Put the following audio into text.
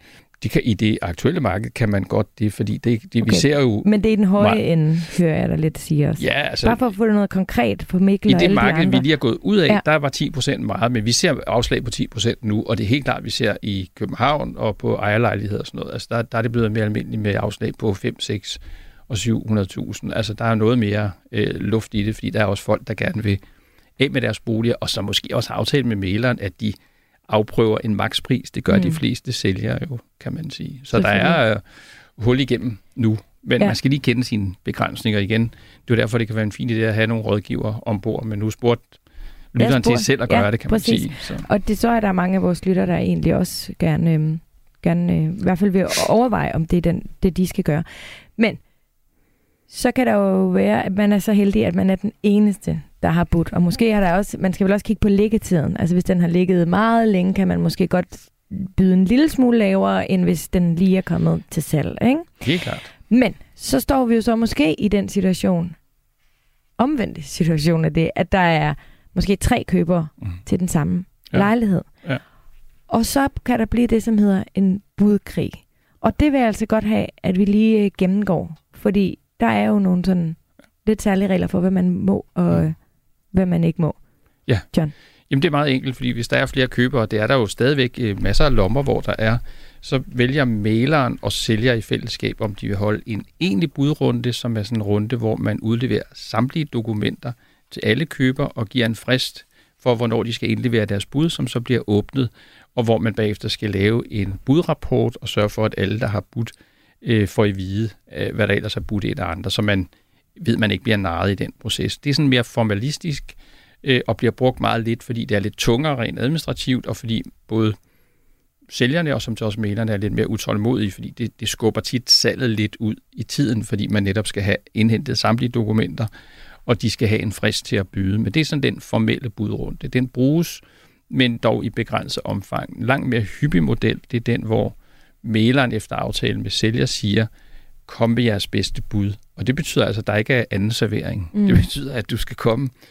de kan, I det aktuelle marked kan man godt det, fordi det, det okay. vi ser jo... Men det er den høje meget... ende, hører jeg dig lidt sige også. Ja, altså... Bare for at få det noget konkret på Mikkel I og det marked, de vi lige har gået ud af, ja. der var 10 procent meget, men vi ser afslag på 10 procent nu, og det er helt klart, vi ser i København og på ejerlejligheder og sådan noget. Altså, der, der er det blevet mere almindeligt med afslag på 5, 6 og 700.000. Altså, der er noget mere øh, luft i det, fordi der er også folk, der gerne vil af med deres boliger, og så måske også aftale med maleren, at de afprøver en makspris. Det gør mm. de fleste sælgere jo, kan man sige. Så der er uh, hul igennem nu. Men ja. man skal lige kende sine begrænsninger igen. Det er derfor, det kan være en fin idé at have nogle rådgiver ombord. Men nu spurgt lytteren til selv at gøre ja, det, kan præcis. man sige. Så. Og det så er der mange af vores lytter, der egentlig også gerne, øh, gerne øh, i hvert fald vil overveje, om det er den, det, de skal gøre. Men så kan der jo være, at man er så heldig, at man er den eneste, der har budt. Og måske har der også, man skal vel også kigge på liggetiden. Altså hvis den har ligget meget længe, kan man måske godt byde en lille smule lavere, end hvis den lige er kommet til salg. Ikke? Helt klart. Men så står vi jo så måske i den situation, omvendt situation af det, at der er måske tre købere mm. til den samme ja. lejlighed. Ja. Og så kan der blive det, som hedder en budkrig. Og det vil jeg altså godt have, at vi lige øh, gennemgår. Fordi der er jo nogle sådan lidt særlige regler for, hvad man må og mm. Hvad man ikke må. Ja. John? Jamen det er meget enkelt, fordi hvis der er flere købere, det er der jo stadigvæk øh, masser af lommer, hvor der er, så vælger maleren og sælger i fællesskab, om de vil holde en egentlig budrunde, som er sådan en runde, hvor man udleverer samtlige dokumenter til alle købere og giver en frist for, hvornår de skal indlevere deres bud, som så bliver åbnet, og hvor man bagefter skal lave en budrapport og sørge for, at alle, der har budt, øh, får i vide, øh, hvad der ellers er budt et af andre, så man ved, man ikke bliver narret i den proces. Det er sådan mere formalistisk øh, og bliver brugt meget lidt, fordi det er lidt tungere rent administrativt, og fordi både sælgerne og som til også mailerne er lidt mere utålmodige, fordi det, det skubber tit salget lidt ud i tiden, fordi man netop skal have indhentet samtlige dokumenter, og de skal have en frist til at byde. Men det er sådan den formelle budrunde. Den bruges, men dog i begrænset omfang. En langt mere hyppig model, det er den, hvor maileren efter aftalen med sælger siger, kom med jeres bedste bud. Og det betyder altså, at der ikke er anden servering. Mm. Det betyder, at du skal komme